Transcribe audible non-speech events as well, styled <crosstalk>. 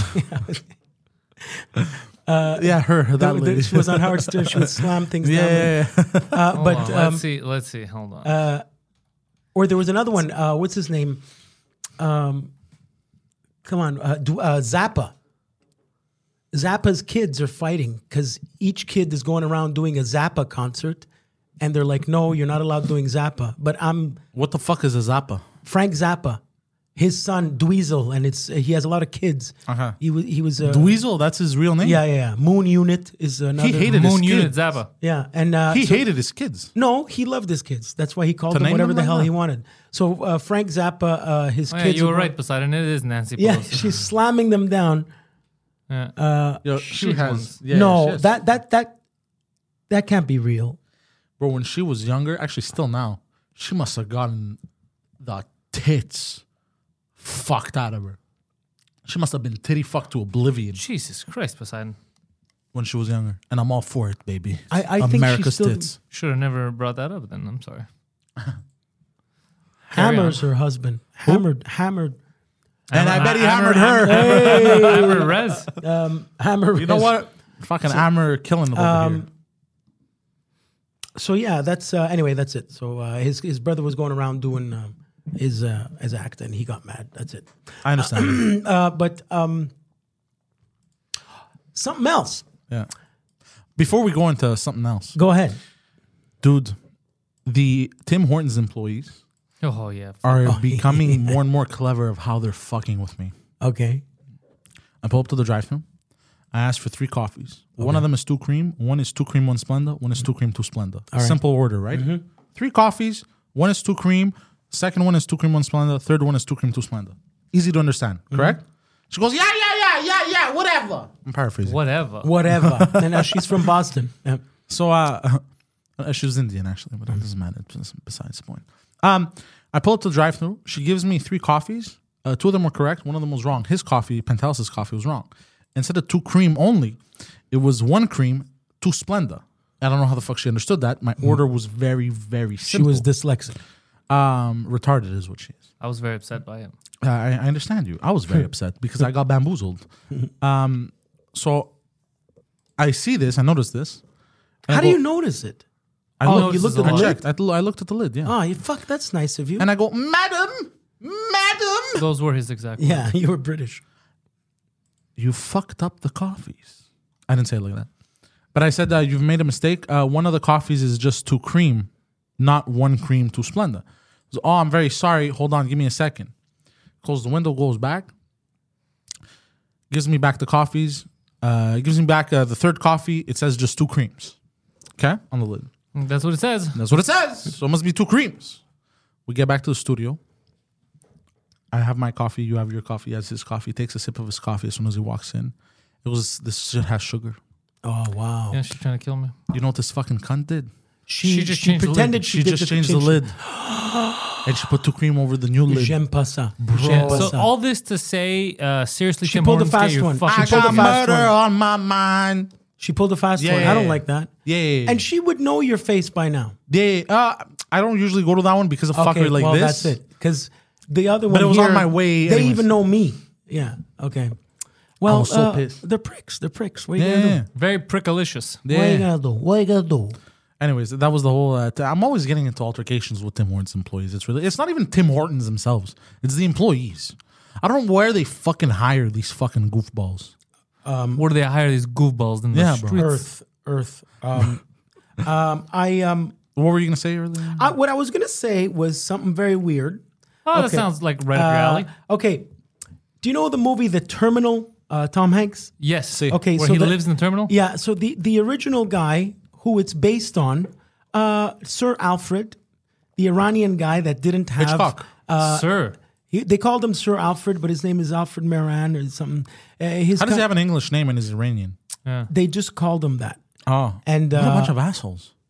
yeah, her, her that the- the- lady. she <laughs> was on Howard Stern. She would slam things yeah, down. yeah, yeah. Uh, But but let's um, see. Let's see. Hold on. or there was another one. Uh, what's his name? Um, come on, uh, Du- uh, Zappa. Zappa's kids are fighting because each kid is going around doing a Zappa concert, and they're like, "No, you're not allowed doing Zappa." But I'm what the fuck is a zappa? Frank Zappa, his son Dweezil, and it's uh, he has a lot of kids. Uh-huh. He was he was uh, Dweezil, that's his real name. Yeah, yeah, yeah. Moon Unit is another. he hated Moon his Unit kids. Zappa. Yeah, and uh, He so- hated his kids. No, he loved his kids. That's why he called To them name whatever them the like hell he that. wanted. So uh, Frank Zappa, uh, his Oh, yeah, kids. you were were- right, Poseidon. It is Nancy Pelosi. <laughs> Yeah, she's slamming them down. Yeah. Yo, Shit she ones. has. Yeah, she no, has- that that that that can't be real. bro. When she was younger, actually still now, she must have gotten the tits fucked out of her. She must have been titty fucked to oblivion Jesus Christ, Poseidon. when she was younger, and I'm all for it, baby. I- I think she America's still- tits. Should have never brought that up then. I'm sorry. Carry Hammers her husband. Hammered, hammered, And I bet he hammered her. her. Hammered Rez. hammered. You know what? Fucking Amber killing them over here. So yeah, that's uh, anyway. That's it. So uh, his his brother was going around doing um, his uh, his act, and he got mad. That's it. I understand. Uh, but um, something else. yeah. Before we go into something else, Go ahead. dude, the Tim Hortons employees Oh, yeah. are becoming more and more clever of how they're fucking with me. Okay. I pull up to the drive-thru. I ask for three coffees. One of them is two cream. One is two cream, one Splenda. One is two cream, two Splenda. Simple order, right? Three coffees. One is two cream. Second one is two cream, one Splenda. Third one is two cream, two Splenda. Easy to understand, correct? She goes, yeah, yeah, yeah, yeah, yeah, whatever. I'm <laughs> paraphrasing. Whatever. Whatever. and now she's from Boston. Yeah. So uh, <laughs> uh, she was Indian actually, but it doesn't Mm-hmm. matter. It's besides the point. Um, I pull up to the drive-through. She gives me three coffees. Uh, two of them were correct. One of them was wrong. His coffee, Pantelis' coffee, was wrong. Instead of two cream only, it was one cream, two Splenda. I don't know how the fuck she understood that. My order was very, Mm-hmm. very She simple. was dyslexic. um, retarded, is what she is. I was very upset by him. Uh, I, I understand you. I <laughs> was very upset because I got bamboozled. Um, so I see this. I notice this. and I How do go- you notice it? I Oh, looked- you looked at I the lid? checked. I, l- I looked at the lid. Yeah. Oh, you fuck. That's nice of you. And I go, Madam, Madam, Those were his exact words. <laughs> yeah, you were British. you fucked up the coffees. I didn't say it like that. But I said, uh, You've made a mistake. Uh, one of the coffees is just two cream, not one cream, two Splenda. So, oh, I'm very sorry. Hold on. Give me a second. Close the window, goes back, gives me back the coffees, uh, gives me back uh, the third coffee. It says just two creams. Okay. On the lid. That's what it says. That's what it says. So it must be two creams. We get back to the studio. I have my coffee. You have your coffee. He has his coffee. He takes a sip of his coffee as soon as he walks in. It was this shit has sugar. Oh wow. Yeah, she's trying to kill me. You know what this fucking cunt did? She, She just she changed the lid. pretended She did just the- changed the lid, <gasps> and she put two cream over the new lid. J'aime pas ça. Yeah, J'aime pas so ça. all this to say, uh, seriously, uh, She Tim pulled a Hortons, get fast your one. fucking- I She pulled got a fast murder one. on my mind. she pulled a fast Yeah, one. yeah, I don't yeah. like that. Yeah, yeah, yeah. And she would know your face by now. they. Uh, I don't usually go to that one because of fuckery like well, this. that's it. Because the other one, it was on here, my way They anyways. even know me. Yeah. Okay. Well, was so uh, pissed. they're pricks. They're pricks. What are you Yeah, gonna yeah, do? Very prickalicious. What you yeah. gonna do? What you gonna do? Anyways, that was the whole. Uh, t- I'm always getting into altercations with Tim Hortons employees. It's really, it's not even Tim Hortons themselves. It's the employees. I don't know where they fucking hire these fucking goofballs. Where do they hire these goofballs in the Yeah, bro. streets? Earth, Earth. <laughs> Um, um, I um, What were you gonna say earlier? I, what I was gonna say was something very weird. Oh, that Okay. sounds like right up your alley. Uh, okay, do you know the movie The Terminal? Uh, Tom Hanks. Yes. Okay, Where so he the- lives in the terminal. Yeah. So the the original guy who it's based on, uh, Sir Alfred, the Iranian guy that didn't have Hitchcock. uh, Sir. He, they called him Sir Alfred, but his name is Alfred Moran or something. Uh, his How does co- he have an English name and is Iranian? they just called him that. Oh, And, what a uh, bunch of assholes.